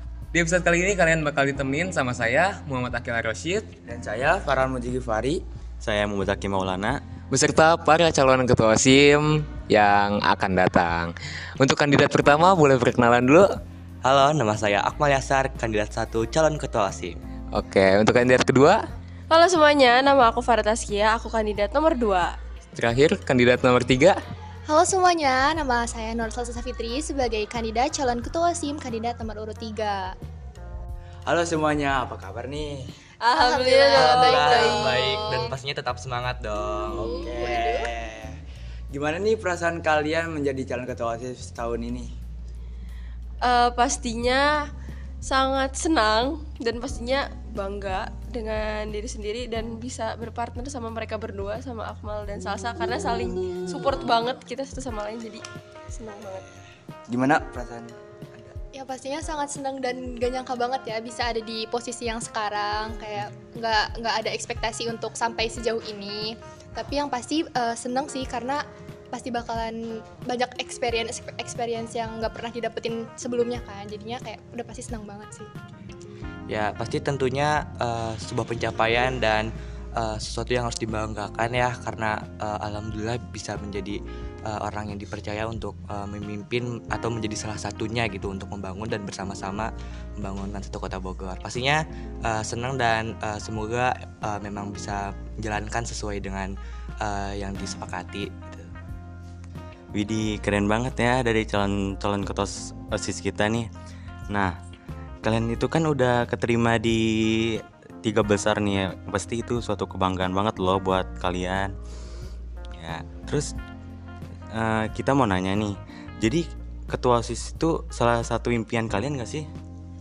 Di episode kali ini kalian bakal ditemenin sama saya Muhammad Akil Roshid Dan saya Farhan Mujigifari. Saya Muhammad Hakim Maulana. beserta para calon ketua OSIM yang akan datang. Untuk kandidat pertama boleh perkenalan dulu. Halo, nama saya Akmal Yasar, kandidat satu calon ketua OSIM. Oke, untuk kandidat kedua, Halo semuanya, nama aku Farah Taskia, aku kandidat nomor 2 terakhir kandidat nomor tiga. Halo semuanya, nama saya Nur Salsa Fitri sebagai kandidat calon ketua SIM kandidat nomor urut 3. Halo semuanya, apa kabar nih? Alhamdulillah, baik-baik Baik, dan pastinya tetap semangat dong. Oke. Gimana nih perasaan kalian menjadi calon ketua OSIS tahun ini? Eh, Pastinya sangat senang dan pastinya bangga dengan diri sendiri dan bisa berpartner sama mereka berdua sama Akmal dan Salsa karena saling support banget kita satu sama lain jadi senang banget Gimana perasaan Anda? Ya pastinya sangat senang dan gak nyangka banget ya bisa ada di posisi yang sekarang kayak nggak nggak ada ekspektasi untuk sampai sejauh ini. Tapi yang pasti eh, senang sih karena pasti bakalan banyak experience experience yang nggak pernah didapetin sebelumnya kan. Jadinya kayak udah pasti senang banget sih. Ya, pasti tentunya eh, sebuah pencapaian dan eh, sesuatu yang harus dibanggakan ya karena eh, alhamdulillah bisa menjadi eh, orang yang dipercaya untuk eh, memimpin atau menjadi salah satunya gitu untuk membangun dan bersama-sama membangun satu kota Bogor. Pastinya eh, senang dan eh, semoga eh, memang bisa menjalankan sesuai dengan eh, yang disepakati. Widih keren banget ya dari calon calon ketua s- osis kita nih. Nah, kalian itu kan udah keterima di tiga besar nih ya. Pasti itu suatu kebanggaan banget loh buat kalian. Ya, terus eh, kita mau nanya nih. Jadi ketua osis itu salah satu impian kalian gak sih?